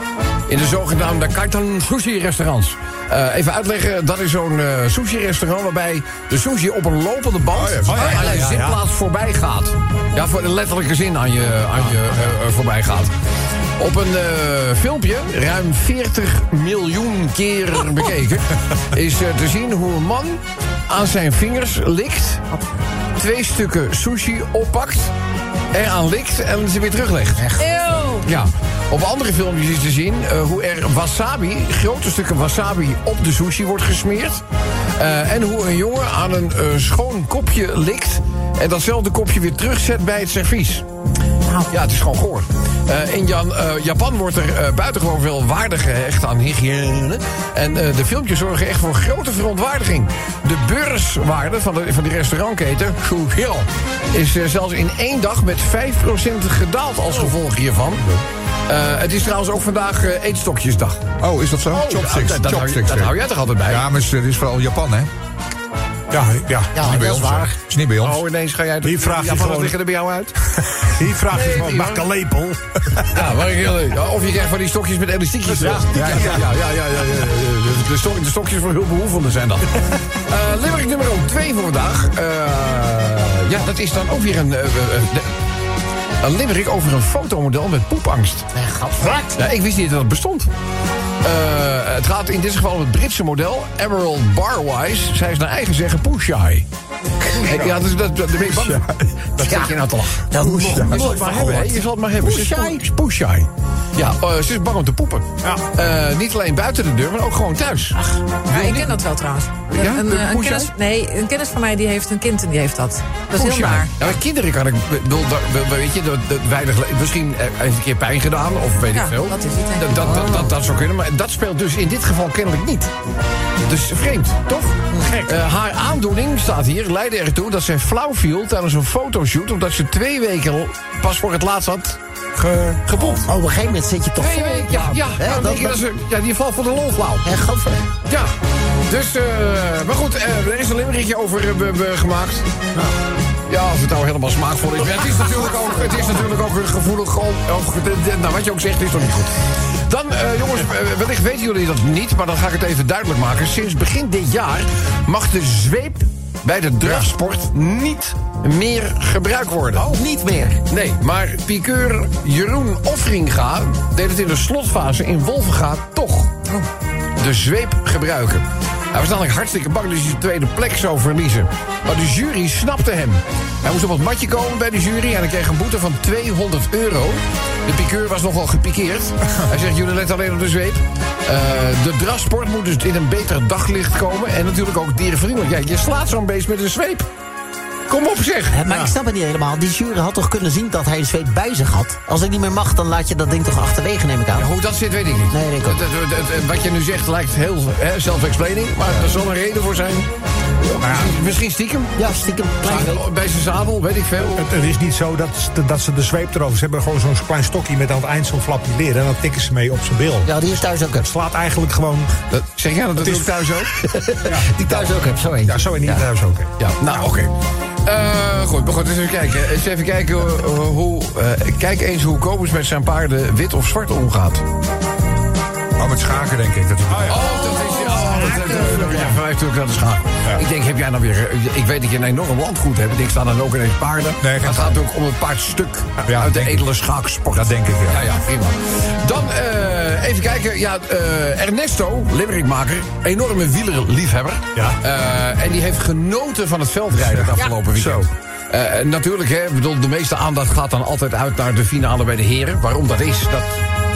In de zogenaamde Kaitan sushi-restaurants. Eh, even uitleggen, dat is zo'n eh, sushi-restaurant waarbij de sushi op een lopende band Oh ja, oh ja, aan je zitplaats voorbij gaat. Ja, voor de letterlijke zin aan je, aan je eh, voorbij gaat. Op een filmpje, ruim 40 miljoen keer bekeken, is te zien hoe een man aan zijn vingers likt, twee stukken sushi oppakt, eraan likt en ze weer teruglegt. Eeuw. Ja. Op andere filmpjes is te zien eh, hoe er wasabi, grote stukken wasabi, op de sushi wordt gesmeerd. Eh, en hoe een jongen aan een eh, schoon kopje likt en datzelfde kopje weer terugzet bij het servies. Ja, het is gewoon goor. Eh, in Jan, eh, Japan wordt er eh, buitengewoon veel waarde gehecht aan hygiëne. En eh, de filmpjes zorgen echt voor grote verontwaardiging. De beurswaarde van, de, van die restaurantketen, Shuhiro, is zelfs in één dag met 5% gedaald als gevolg hiervan. Eh, het is trouwens ook vandaag eh, eetstokjesdag. Oh, is dat zo? Oh, chopsticks. dat- dat hou dat hou jij toch altijd bij? Ja, maar het is vooral Japan, hè? Ja, ja. ja is niet bij ons. Waar. Is niet bij ons. Oh, ineens ga jij... Hier vraag je gewoon... Wat liggen er bij jou uit? Hier vraag je gewoon, mag een lepel? Ja, mag ik heel Of je krijgt van die stokjes met elastiekjes. Ja, ja, ja. ja, ja, De, stok, de stokjes voor hulpbehoevenden zijn dat. Eh, uh, Limerick nummer 2 voor vandaag. Uh, ja, dat is dan ook weer een... Uh, een limerick over een fotomodel met poepangst. Nee, Wat? Ja, ik wist niet dat het bestond. Eh, het gaat in dit geval om het Britse model, Emerald Barwise. Zij is naar eigen zeggen poeshy. Ja, dat, dat, dat, daar ben ik bang voor. Dat zit je nou. Dat nog Je zal nooit het maar hebben. Je zal het maar hebben. Ze is Ja, eh, ze is bang om te poepen. Eh, niet alleen buiten de deur, maar ook gewoon thuis. Ja, ik ken dat wel trouwens. Ja? Een, eh, een, kennis, nee, een kennis van mij die heeft een kind en die heeft dat. Dat is heel. Ja, kinderen kan ik... bedoel, Weet je, dat, dat weinig, misschien eh, heeft een keer pijn gedaan, of weet Ja, ik veel. dat is het. Dat, dat, dat, dat, dat zou kunnen, maar dat speelt dus in dit geval kennelijk niet. Dus vreemd, toch? Eh, haar aandoening, staat hier, leidde ertoe dat zij flauw viel tijdens een fotoshoot... omdat ze twee weken pas voor het laatst had ge, gepoept. Oh, op een gegeven moment zit je toch weken, ja, ja, ja, dat, dat ze, ja, die valt voor de lol flauw. Gadver. Ja, dus, eh, maar goed, eh, er is een limmerikje over eh, gemaakt. Ja, of het nou helemaal smaakvol is. Het is natuurlijk ook, het is natuurlijk ook een gevoelig... De- nou, wat je ook zegt, is toch niet goed. Dan, eh, jongens, wellicht weten jullie dat niet... maar dan ga ik het even duidelijk maken. Sinds begin dit jaar mag de zweep bij de drafsport niet meer gebruikt worden. Oh, niet meer. Nee, maar piqueur Jeroen Offringa deed het in de slotfase in Wolvenga toch. De zweep gebruiken. Hij was namelijk hartstikke bang dat hij zijn tweede plek zou verliezen. Maar de jury snapte hem. Hij moest op het matje komen bij de jury en hij kreeg een boete van 200 euro. De piqueur was nogal gepikeerd. Hij zegt, jullie letten alleen op de zweep. Eh, de drafsport moet dus in een beter daglicht komen. En natuurlijk ook dierenvriendelijk. Ja, je slaat zo'n beest met een zweep. Kom op zeg. Maar ik snap het niet helemaal. Die jury had toch kunnen zien dat hij een zweep bij zich had? Als ik niet meer mag, dan laat je dat ding toch achterwege, neem ik aan. Ja, hoe dat zit, weet ik niet. Nee, weet ik ook. Dat- dat- dat- Wat je nu zegt lijkt heel hè, self-explaining, maar er zal een reden voor zijn. Misschien- Misschien stiekem. Ja, stiekem. Klein. Bij zijn zadel, weet ik veel. Het, het is niet zo dat, ze- dat ze de zweep erover... Ze hebben gewoon zo'n klein stokje met aan het eind zo'n flapje leren... en dan tikken ze mee op zijn bil. Ja, die is thuis ook. Het slaat eigenlijk gewoon... Dat, zeg jij dat dat is- doe ik thuis ook? Die thuis ook heb, zo eentje. Ja, zo en niet thuis ook. hè. Ja, nou oké. Eh, goed, maar goed, eens even kijken. Eens even kijken eh, hoe... eh, kijk eens hoe Kobus met zijn paarden wit of zwart omgaat. Oh, met schaken denk ik. Dat hij... Oh. Oh, dat, mij natuurlijk naar de schaak. Ik denk, heb jij nou weer... Ik weet dat je een enorm landgoed hebt. Ik staan dan ook ineens paarden. Nee, het gaat ook om een paardstuk Ja, uit de edele schaaksport. Dat denk ik, ja. Ja, ja, prima. Dan eh, even kijken. Ja, eh, Ernesto, limerickmaker, enorme wielerliefhebber. Ja. Eh, en die heeft genoten van het veldrijden het afgelopen weekend. Eh, natuurlijk, hè, bedoel, de meeste aandacht gaat dan altijd uit naar de finale bij de heren. Waarom dat is, dat